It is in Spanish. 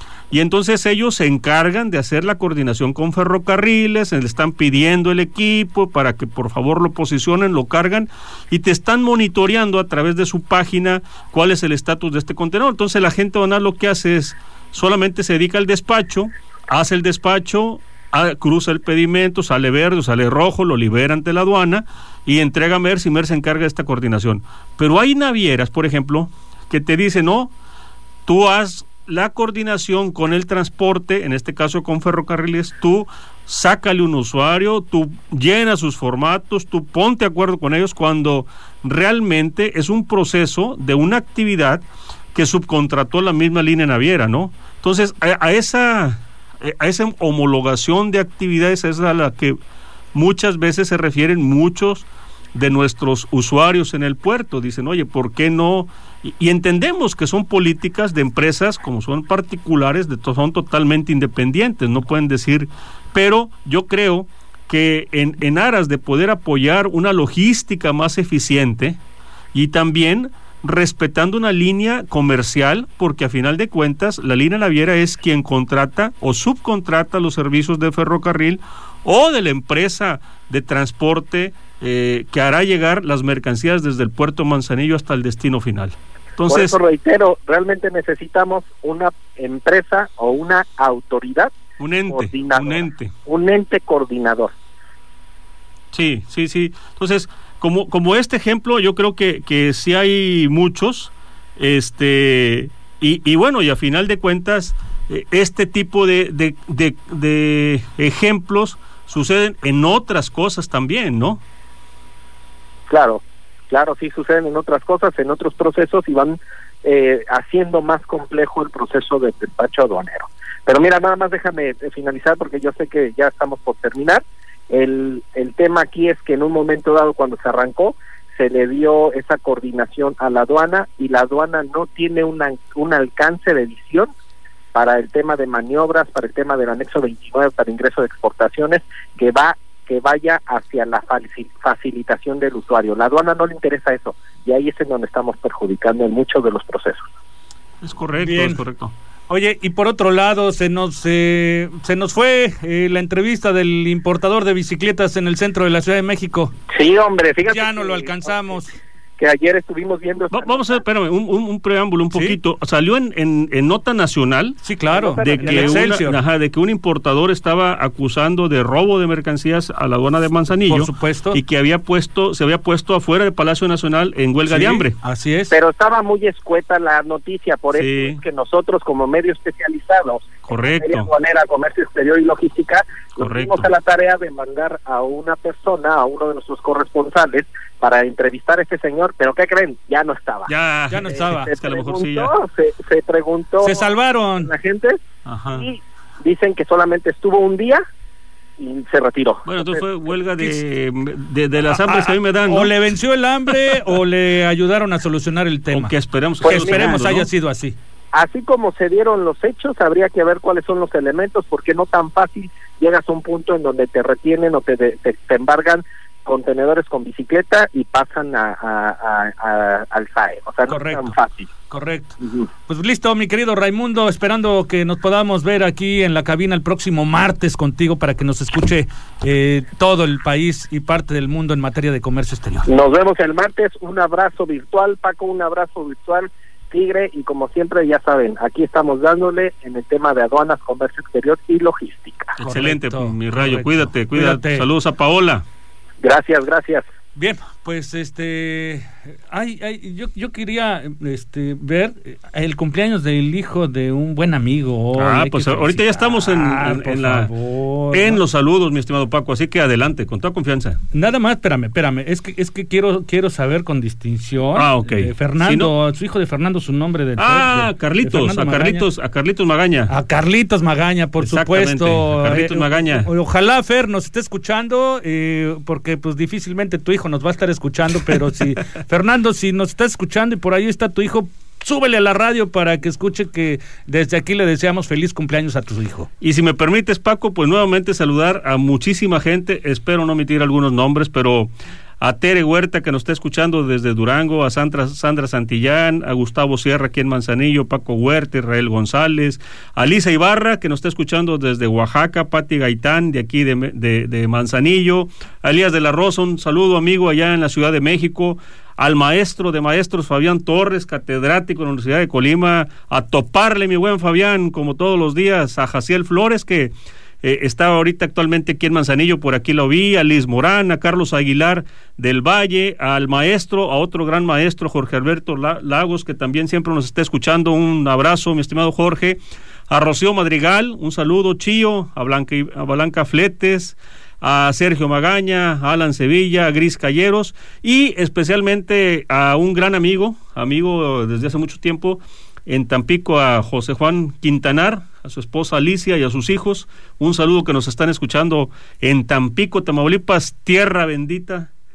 Y entonces ellos se encargan de hacer la coordinación con ferrocarriles, le están pidiendo el equipo para que por favor lo posicionen, lo cargan y te están monitoreando a través de su página cuál es el estatus de este contenedor. Entonces la gente banal lo que hace es solamente se dedica al despacho, hace el despacho, cruza el pedimento, sale verde, sale rojo, lo libera ante la aduana y entrega a MERS y MERS se encarga de esta coordinación. Pero hay navieras, por ejemplo, que te dicen, no, tú haz la coordinación con el transporte, en este caso con ferrocarriles, tú sácale un usuario, tú llena sus formatos, tú ponte acuerdo con ellos cuando realmente es un proceso de una actividad que subcontrató la misma línea naviera, ¿no? Entonces, a, a esa a esa homologación de actividades es a la que muchas veces se refieren muchos de nuestros usuarios en el puerto. Dicen, oye, ¿por qué no? Y, entendemos que son políticas de empresas, como son particulares, de, son totalmente independientes, no pueden decir, pero yo creo que en, en aras de poder apoyar una logística más eficiente y también respetando una línea comercial, porque a final de cuentas la línea naviera es quien contrata o subcontrata los servicios de ferrocarril o de la empresa de transporte eh, que hará llegar las mercancías desde el puerto Manzanillo hasta el destino final. Por Entonces, eso reitero, realmente necesitamos una empresa o una autoridad un ente, un ente. un ente coordinador. Sí, sí, sí. Entonces, como, como este ejemplo, yo creo que, que sí hay muchos, este, y, y bueno, y a final de cuentas, eh, este tipo de, de, de, de ejemplos suceden en otras cosas también, ¿no? Claro, claro, sí suceden en otras cosas, en otros procesos y van eh, haciendo más complejo el proceso de despacho aduanero. Pero mira, nada más déjame eh, finalizar porque yo sé que ya estamos por terminar. El, el tema aquí es que en un momento dado cuando se arrancó se le dio esa coordinación a la aduana y la aduana no tiene una, un alcance de visión para el tema de maniobras, para el tema del anexo 29, para ingreso de exportaciones, que va que vaya hacia la faci- facilitación del usuario. La aduana no le interesa eso y ahí es en donde estamos perjudicando en muchos de los procesos. Es correcto, Bien. es correcto. Oye, y por otro lado, se nos, eh, se nos fue eh, la entrevista del importador de bicicletas en el centro de la Ciudad de México. Sí, hombre, fíjate. Ya no que- lo alcanzamos. Que ayer estuvimos viendo. Va- vamos a ver, espérame, un, un- un preámbulo un Sí. poquito. Salió en, en, en nota nacional Sí, claro. de en que, una- ajá, de que un importador estaba acusando de robo de mercancías a la aduana de Manzanillo. Por supuesto. Y que había puesto, se había puesto afuera del Palacio Nacional en huelga Sí, de hambre. Así es. Pero estaba muy escueta la noticia, por Sí. eso es que nosotros como medio especializados, Correcto. materia aduanera, comercio exterior y logística, nos dimos a la tarea de mandar a una persona, a uno de nuestros corresponsales, para entrevistar a este señor, pero ¿qué creen? Ya no estaba. Ya, Ya no estaba. Se Es que a lo mejor sí ya. preguntó, se, se preguntó Se salvaron. la gente Ajá. y dicen que solamente estuvo un día y se retiró. Bueno, entonces fue huelga de, de, de las hambres que a mí me dan. O ¿no? le venció el hambre o le ayudaron a solucionar el tema. O que esperemos Pues que esperemos segundo, ¿no? haya sido así. Así como se dieron los hechos, habría que ver cuáles son los elementos, porque no tan fácil llegas a un punto en donde te retienen o te, te, te embargan contenedores con bicicleta y pasan a, a- a- a- al SAE. O sea, no Correcto. es tan fácil. Correcto. Pues listo, mi querido Raimundo, esperando que nos podamos ver aquí en la cabina el próximo martes contigo para que nos escuche eh, todo el país y parte del mundo en materia de comercio exterior. Nos vemos el martes. Un abrazo virtual, Paco, un abrazo virtual, Tigre. Y como siempre, ya saben, aquí estamos dándole en el tema de aduanas, comercio exterior y logística. Excelente, Correcto, mi rayo. correcto. Cuídate, Cuídate. Saludos a Paola. Gracias, gracias. Bien, pues este, ay, ay, yo, yo quería este, ver eh, el cumpleaños del hijo de un buen amigo. hoy, Ah, pues ahorita ya estamos en, en- los saludos, mi estimado Paco. Así que adelante, con toda confianza. Nada más, espérame, espérame, es que es que quiero quiero saber con distinción. Ah, ok. eh, Fernando, Si no- su hijo de Fernando, su nombre del Ah, de- Carlitos, a Magaña. Carlitos, a Carlitos Magaña. A Carlitos Magaña, por supuesto. a Carlitos Eh, Magaña. o- ojalá Fer nos esté escuchando, eh, porque pues difícilmente tu hijo nos va a estar escuchando, pero si Fernando, si nos está escuchando y por ahí está tu hijo, súbele a la radio para que escuche que desde aquí le deseamos feliz cumpleaños a tu hijo. Y si me permites, Paco, pues nuevamente saludar a muchísima gente. Espero no omitir algunos nombres, pero a Tere Huerta, que nos está escuchando desde Durango, a Sandra, Sandra Santillán, a Gustavo Sierra, aquí en Manzanillo, Paco Huerta, Israel González, a Lisa Ibarra, que nos está escuchando desde Oaxaca, Pati Gaitán, de aquí de, de- Manzanillo, a Elías de la Rosa, un saludo amigo allá en la Ciudad de México, al maestro de maestros Fabián Torres, catedrático en la Universidad de Colima, a toparle mi buen Fabián, como todos los días, a Jaciel Flores, que eh, está ahorita actualmente aquí en Manzanillo, por aquí lo vi, a Liz Morán, a Carlos Aguilar del Valle, al maestro, a otro gran maestro, Jorge Alberto La- Lagos, que también siempre nos está escuchando, un abrazo, mi estimado Jorge, a Rocío Madrigal, un saludo, Chío, a Blanca, a Blanca Fletes, a Sergio Magaña, a Alan Sevilla, a Gris Calleros y especialmente a un gran amigo, amigo desde hace mucho tiempo, en Tampico a José Juan Quintanar, a su esposa Alicia y a sus hijos. Un saludo que nos están escuchando en Tampico, Tamaulipas, tierra bendita,